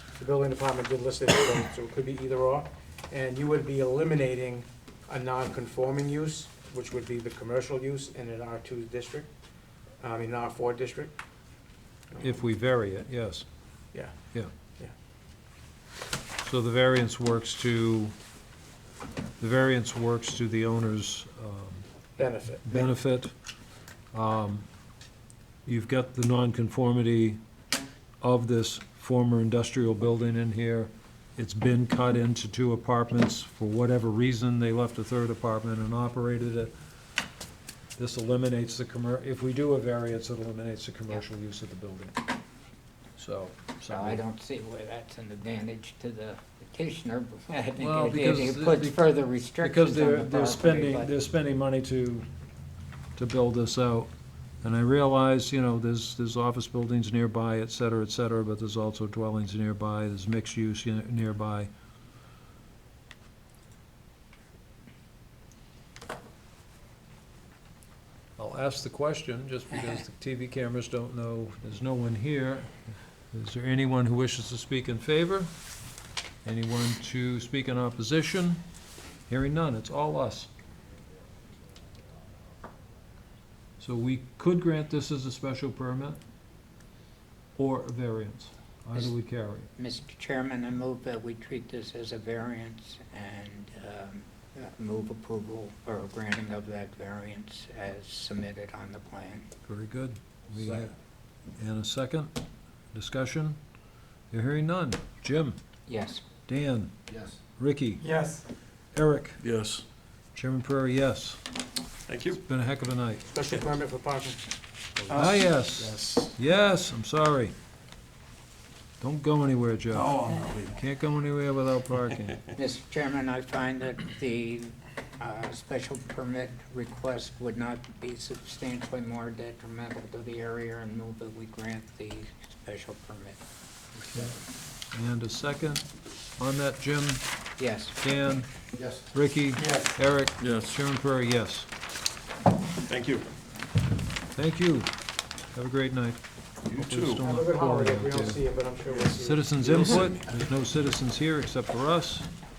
The building department did list it, as both, so it could be either or. And you would be eliminating a non-conforming use, which would be the commercial use in an R2 district, I mean, an R4 district. If we vary it, yes, Yeah, yeah. Yeah. So the variance works to, the variance works to the owner's um, benefit. benefit. Um, You've got the nonconformity of this former industrial building in here. It's been cut into two apartments. For whatever reason, they left a third apartment and operated it. This eliminates the commer, if we do a variance, it eliminates the commercial use of the building. So. So I don't see where that's an advantage to the petitioner, but I think Well, it- because it- the- it puts the- further Because restrictions on the they're, they're property, spending, but they're spending money to, to build this out. And I realize, you know, there's, there's office buildings nearby, et cetera, et cetera, but there's also dwellings nearby, there's mixed use ne- nearby. I'll ask the question, just because the TV cameras don't know, there's no one here. Is there anyone who wishes to speak in favor? Anyone to speak in opposition? Hearing none, it's all us. So we could grant this as a special permit or a variance. Either we carry. Mr. Chairman, I move that we treat this as a variance and um, uh, move approval or granting of that variance as submitted on the plan. Very good. We have- And a second, discussion? You're hearing none. Jim, Yes, Dan, Yes. Ricky, Yes. Eric, Yes. Chairman Prairie, yes. Thank you. Been a heck of a night. Special permit for parking. Ah, yes. Yes, I'm sorry. Don't go anywhere, Joe. Oh, I'm not leaving. Can't go anywhere without parking. Mr. Chairman, I find that the uh, special permit request would not be substantially more detrimental to the area and move that we grant the special permit. And a second on that, Jim, Yes. Dan, Yes. Ricky, Yes. Eric, Yes. Chairman Prairie, yes. Thank you. Thank you. Have a great night. You Hopefully it's too. not Have a good holiday, pouring if we out don't there. see it, but I'm sure we'll see it. Citizens input, there's no citizens here except for us.